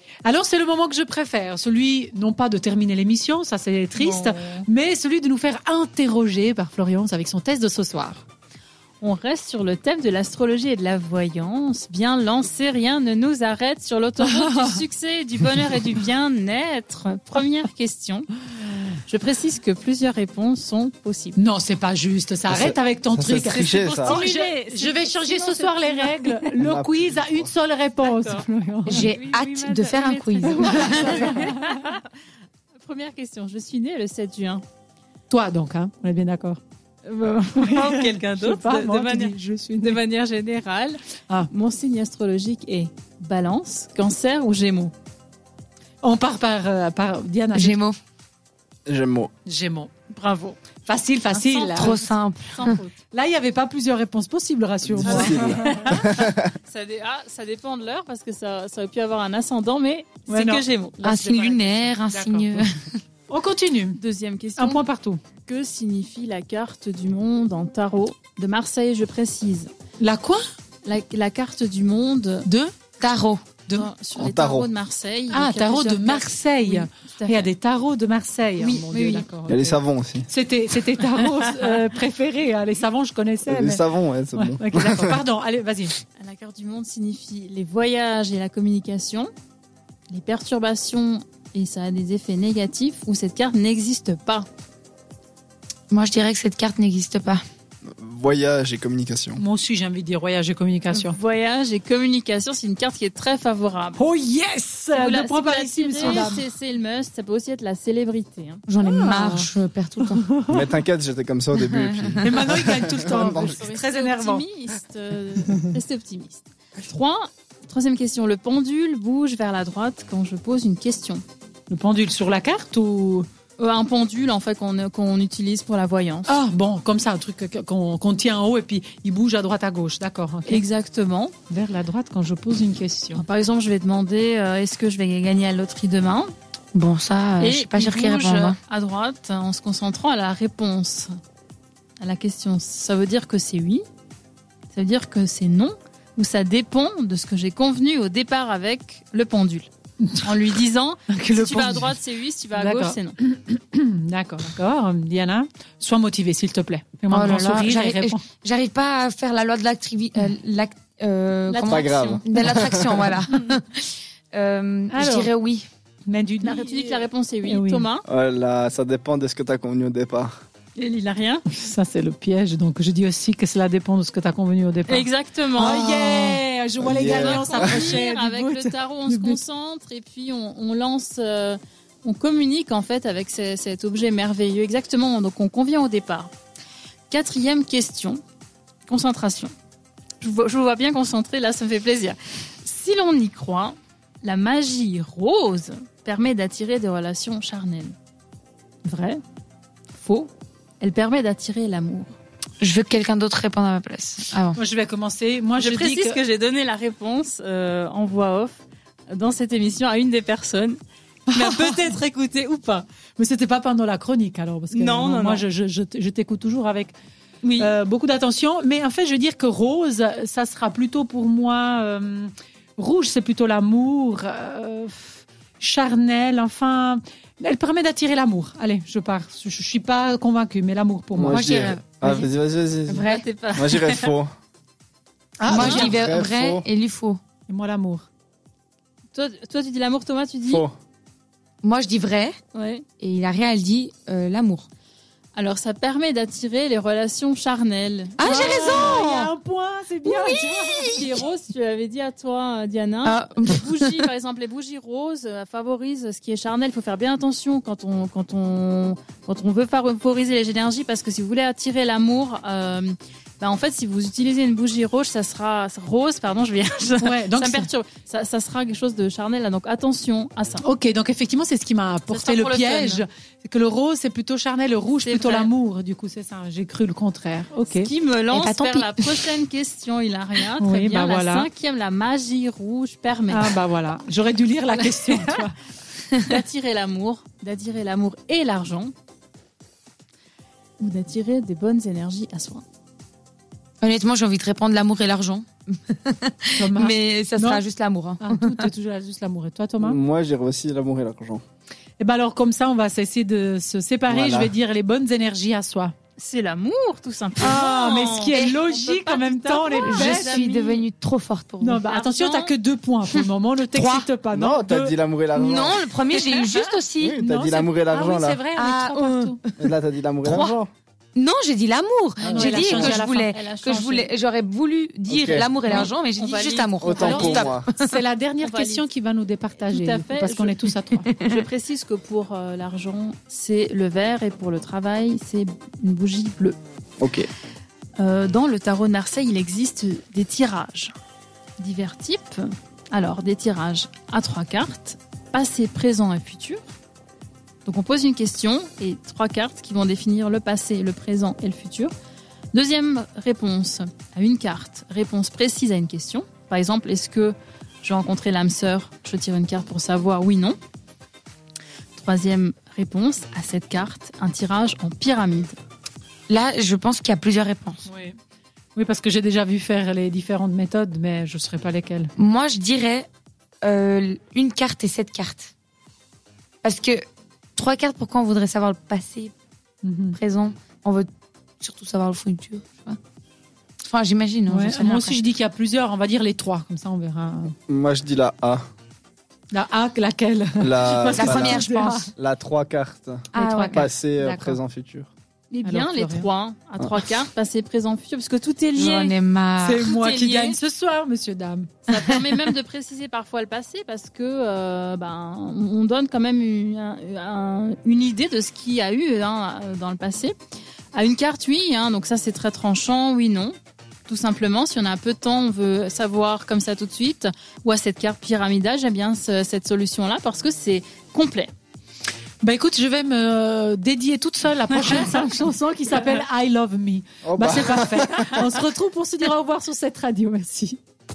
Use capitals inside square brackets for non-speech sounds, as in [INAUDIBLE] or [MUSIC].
Alors c'est le moment que je préfère, celui non pas de terminer l'émission, ça c'est triste, mais celui de nous faire interroger par Florence avec son test de ce soir. On reste sur le thème de l'astrologie et de la voyance. Bien lancé, rien ne nous arrête sur l'autoroute [LAUGHS] du succès, du bonheur et du bien-être. Première question. Je précise que plusieurs réponses sont possibles. Non, c'est pas juste, ça arrête avec ton ça, c'est truc. triché, pour ça. Oh, stimuler. je, je vais changer Sinon, ce c'est soir les plus- règles. On Le a quiz a une seule réponse. D'accord. Florence. J'ai Oui, oui, hâte madame, de faire un maîtresse. quiz. [LAUGHS] Première question. Je suis née le 7 juin. Toi donc, hein, on est bien [LAUGHS] d'accord. Euh, bah, Ou [LAUGHS] quelqu'un Je sais d'autre. pas, de- moi, de tu manière- dis, je suis de manière générale, Ah. mon signe astrologique est balance, cancer ou gémeaux. On part par, euh, par Diana. Gémeaux. J'aime mot. Gémeaux. Bravo. Facile, Un facile. centre. Trop simple. Sans faute. Là, il n'y avait pas plusieurs réponses possibles, rassure-moi. [LAUGHS] Difficile. Ça, dé- ah, ça dépend de l'heure parce que ça, ça aurait pu avoir un ascendant, mais c'est Ouais, non. que Gémeaux. Là, Un c'est signe pareil. lunaire, un D'accord. signe. [LAUGHS] On continue. Deuxième question. Un point partout. Que signifie la carte du monde en tarot de Marseille, je précise La quoi La, la carte du monde De Tarot. De- euh, sur En les tarot. tarots de Marseille. Donc, il y Ah, a tarot de plusieurs cartes. Oui, Marseille. tout à Il y a fait. des tarots de Marseille. Oh Oui, Mon oui, Dieu, oui. d'accord, Il y a les ok. savons aussi. C'était c'était [LAUGHS] tarot euh, préféré. hein. Les savants, je connaissais. Les mais- savons, ouais, c'est Ouais, bon. ok, d'accord. Pardon, allez, vas-y. La carte du monde signifie les voyages et la communication, les perturbations et ça a des effets négatifs ou cette carte n'existe pas. Moi, je dirais que cette carte n'existe pas. [LAUGHS] Voyage et communication. Moi aussi, j'ai envie de dire voyage et communication. Voyage et communication, c'est une carte qui est très favorable. [LAUGHS] Oh yes Euh, Si vous la- Ne si prends vous pas la ici, tirez, monsieur madame. c'est- C'est le must, ça peut aussi être la célébrité. hein. J'en ai Ah. marre, je perds tout le temps. [LAUGHS] Mais t'inquiète, j'étais comme ça au début. [LAUGHS] et puis- Mais maintenant, il gagne tout le temps. Non, C'est Restez très énervant. Optimiste, euh, restez optimiste. Trois, troisième question. Le pendule bouge vers la droite quand je pose une question. Le pendule sur la carte ou Euh, un pendule, en fait, qu'on qu'on utilise pour la voyance. Ah bon, comme ça, un truc que- qu'on qu'on tient en haut et puis il bouge à droite à gauche, d'accord. ok. Exactement. Vers la droite quand je pose une question. Alors, par exemple, je vais demander euh, est-ce que je vais gagner à la loterie demain Bon, ça, euh, je suis pas il sûre qu'il bouge, répond. hein. euh, à droite euh, en se concentrant à la réponse à la question. Ça veut dire que c'est oui, ça veut dire que c'est non, ou ça dépend de ce que j'ai convenu au départ avec le pendule. En lui disant [LAUGHS] Que si le tu vas à pendule- droite, c'est oui, si tu vas à D'accord. gauche, c'est non. D'accord, d'accord. Diana, sois motivée, s'il te plaît. Fais-moi Oh un là grand là, sourire et j'arrive- réponds. J'arrive pas à faire la loi de l'actrivi- euh, l'ac- euh, La comment- Pas grave. traduction. de l'attraction, [LAUGHS] voilà. Euh, je Alors. dirais oui. Mais du La- tu dis que la réponse est oui. Eh oui. Thomas, Ouais, oh là, ça dépend de ce que t'as convenu au départ. il n'a rien. Ça, c'est le piège. Donc, je dis aussi que cela dépend de ce que tu as convenu au départ. Exactement. Oh yeah Je vois les Yeah. gagnants On s'approcher. tire du avec bout. le tarot, on du se but. concentre et puis on, on lance, euh, on communique en fait avec ce- cet objet merveilleux. Exactement, donc on convient au départ. Quatrième question, concentration. Je vous, vois- je vous vois bien concentré, là ça me fait plaisir. Si l'on y croit, la magie rose permet d'attirer des relations charnelles. Vrai Faux Elle permet d'attirer l'amour. Je veux que quelqu'un d'autre réponde à ma place. Ah bon. Moi, je vais commencer. Moi, Je, je, dis précise que... que, j'ai donné la réponse euh, en voix off dans cette émission à une des personnes qui m'a peut-être écouté ou pas. Mais c'était pas pendant la chronique, alors. Parce que Non, non, Moi, non. je, je, je t- je t'écoute toujours avec Oui. Euh, beaucoup d'attention. Mais en fait, je veux dire que rose, ça sera plutôt pour moi. euh, rouge, c'est plutôt l'amour. euh, charnel, enfin. Elle permet d'attirer l'amour. Allez, je pars. Je, je suis pas convaincue, mais l'amour pour moi. Moi, je dirais- Ah, vas-y. vas-y, vas-y, vas-y. vas-y. Vrai, t'es pas. Moi, [LAUGHS] j'irais faux. Moi, non. Ah, je dis Vrai, vrai, faux. et lui faux. Et moi, l'amour. Toi, toi, tu dis l'amour, Thomas, tu dis. Faux. Moi, je dis vrai Ouais. et il a rien, elle dit euh, l'amour. Alors, ça permet d'attirer les relations charnelles. Ah, j'ai Il y a raison un point, c'est bien. tu vois. Les roses, tu l'avais dit à toi, euh, Diana. Ah, [LAUGHS] Les bougies, par exemple, les bougies roses euh, favorisent ce qui est charnel. Il faut faire bien attention quand on, quand on, quand on veut favoriser les énergies parce que si vous voulez attirer l'amour, euh, bah, en fait, si vous utilisez une bougie rose, ça sera rose, pardon, je viens. Ouais, donc ça me c'est- perturbe. Ça, ça sera quelque chose de charnel, là, donc attention à ça. Ok, donc effectivement, c'est ce qui m'a sera apporté le pour le piège. C'est que le rose, c'est plutôt charnel, le rouge, C'est plutôt vrai. l'amour. Du coup, c'est ça. J'ai cru le contraire. Ok. Ce qui me lance Eh ben, tant vers pis. la prochaine question, il a rien. Très Oui, bien. bah, la voilà. cinquième, la magie rouge permet Ah, bah voilà. J'aurais dû lire la question, tu vois. [LAUGHS] d'attirer l'amour, d'attirer l'amour et l'argent, ou d'attirer des bonnes énergies à soi. honnêtement, j'ai envie de répondre l'amour et l'argent. Thomas. Mais ça sera Non. juste l'amour. hein. Ah, tout est toujours juste l'amour. Et toi, Thomas Moi, j'ai aussi l'amour et l'argent. Et ben alors, comme ça, on va essayer de se séparer. Voilà. Je vais dire les bonnes énergies à soi. C'est l'amour, tout simplement. Ah, mais ce qui Eh, est logique en même temps, les avoir. bêtes. Je les suis amis. devenue trop forte pour Non, vous. bah, Argent. attention, t'as que deux points pour le moment. Ne t'excite pas. non, t'as deux. dit l'amour et l'argent. Non, le premier, j'ai eu juste aussi. Oui, t'as Non, dit l'amour et Ah oui, l'argent c'est là. vrai, on est Ah, trois euh, partout. Là, t'as dit l'amour et Trois. l'argent. Non, j'ai dit l'amour. Ah non, j'ai elle a dit changé que à je la voulais, fin. Elle a que je changé. voulais, j'aurais voulu dire Ok. l'amour et Oui, l'argent, mais j'ai on dit valide. juste amour. Autant Alors, pour [LAUGHS] stop. moi. C'est la dernière On valide. question qui va nous départager. Tout à du coup, fait, Parce qu'on je- est tous à [LAUGHS] trois. Je précise que pour euh, l'argent, c'est le vert et pour le travail, c'est une bougie bleue. Ok. Euh, dans le tarot de Marseille, il existe des tirages. Divers types. Alors, des tirages à trois cartes, passé, présent et futur. Donc, on pose une question et trois cartes qui vont définir le passé, le présent et le futur. Deuxième réponse à une carte, réponse précise à une question. Par exemple, est-ce que je vais rencontrer l'âme sœur Je tire une carte pour savoir oui, non. Troisième réponse à cette carte, un tirage en pyramide. Là, je pense qu'il y a plusieurs réponses. Oui. Oui, parce que j'ai déjà vu faire les différentes méthodes, mais je ne saurais pas lesquelles. Moi, je dirais euh, une carte et sept cartes. Parce que trois cartes, pourquoi on voudrait savoir le passé, le Mhm. présent On veut surtout savoir le futur. je sais pas. Enfin, j'imagine. hein, Ouais, j'en sais Moi rien aussi, je dis qu'il y a plusieurs. On va dire les trois. Comme ça, on verra. euh, Moi, je dis la A. La A, laquelle Ah, La, [LAUGHS] Parce après. que la voilà. c'est première, je pense. La trois cartes. Ah, trois ouais. cartes. Passé, euh, D'accord. présent, futur. Bah, Eh Alors, bien, les Florian. trois, hein, à Ah. trois cartes, passé, présent, futur, parce que tout est J'en [LAUGHS] lié. ai marre. C'est moi Ah. est qui lié. gagne ce soir, monsieur, dame. Ça permet même de préciser parfois le passé, parce que euh, ben, on donne quand même une, un- une idée de ce qu'il y a eu hein, dans le passé. À une carte, oui, hein, donc ça c'est très tranchant, oui, non. Tout simplement, si on a un peu de temps, on veut savoir comme ça tout de suite. Ou à cette carte pyramidale, j'aime bien ce- cette solution-là parce que c'est complet. Bah écoute, je vais me euh, dédier toute seule la prochaine [LAUGHS] chanson qui s'appelle I Love Me. Oh, Bah bah. c'est parfait. On se retrouve pour se dire au revoir sur cette radio. Merci.